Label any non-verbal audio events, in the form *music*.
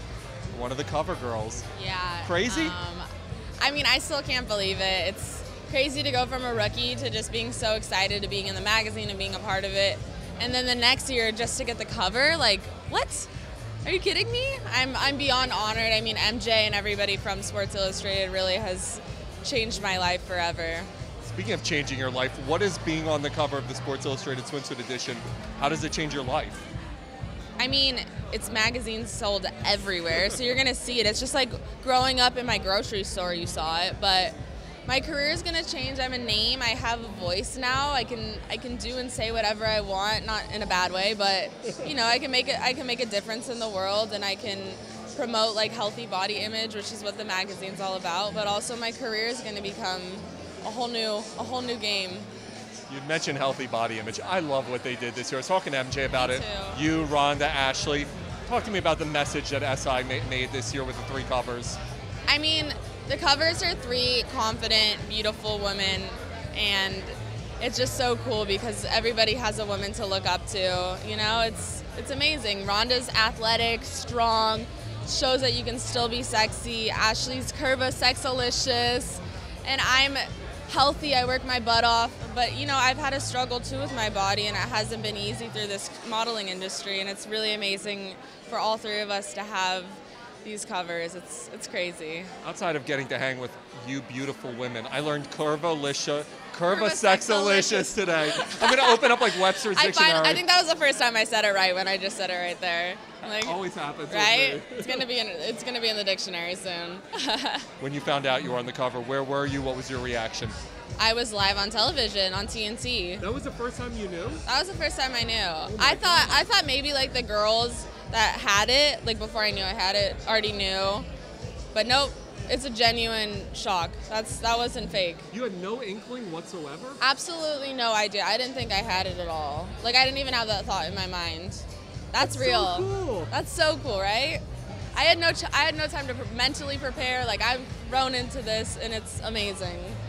One of the cover girls. Yeah. Crazy? Um, I mean, I still can't believe it. It's crazy to go from a rookie to just being so excited to being in the magazine and being a part of it. And then the next year, just to get the cover, like, what? Are you kidding me? I'm, I'm beyond honored. I mean, MJ and everybody from Sports Illustrated really has changed my life forever. Speaking of changing your life, what is being on the cover of the Sports Illustrated Swimsuit Edition? How does it change your life? I mean, it's magazines sold everywhere, so you're gonna see it. It's just like growing up in my grocery store, you saw it, but my career is gonna change. I'm a name. I have a voice now. I can I can do and say whatever I want, not in a bad way, but you know, I can make it. I can make a difference in the world, and I can promote like healthy body image, which is what the magazine's all about. But also, my career is gonna become a whole new a whole new game. You mentioned healthy body image. I love what they did this year. I was talking to MJ about Me it. too. You, Ronda, Ashley. Talk to me about the message that SI ma- made this year with the three covers. I mean, the covers are three confident, beautiful women, and it's just so cool because everybody has a woman to look up to. You know, it's it's amazing. Ronda's athletic, strong, shows that you can still be sexy. Ashley's curva, sexalicious, and I'm healthy. I work my butt off, but you know, I've had a struggle too with my body, and it hasn't been easy through this modeling industry. And it's really amazing for all three of us to have these covers. It's it's crazy. Outside of getting to hang with you beautiful women, I learned curva Curvasexalicious. sexalicious today. I'm to open up like Webster's I dictionary. find I think that was the first time I said it right when I just said it right there. Like, always happens. right? It's gonna be in it's gonna be in the dictionary soon. *laughs* When you found out you were on the cover, where were you? What was your reaction? I was live on television on TNT. That was the first time you knew? That was the first time I knew. Oh I thought I thought maybe like the girls that had it, like before I knew I had it, already knew. But nope, it's a genuine shock. That's that wasn't fake. You had no inkling whatsoever? Absolutely no idea. I didn't think I had it at all. Like I didn't even have that thought in my mind. That's, real. So cool. That's so cool, right? I had no ch- I had no time to pre- mentally prepare. Like I've thrown into this, and it's amazing.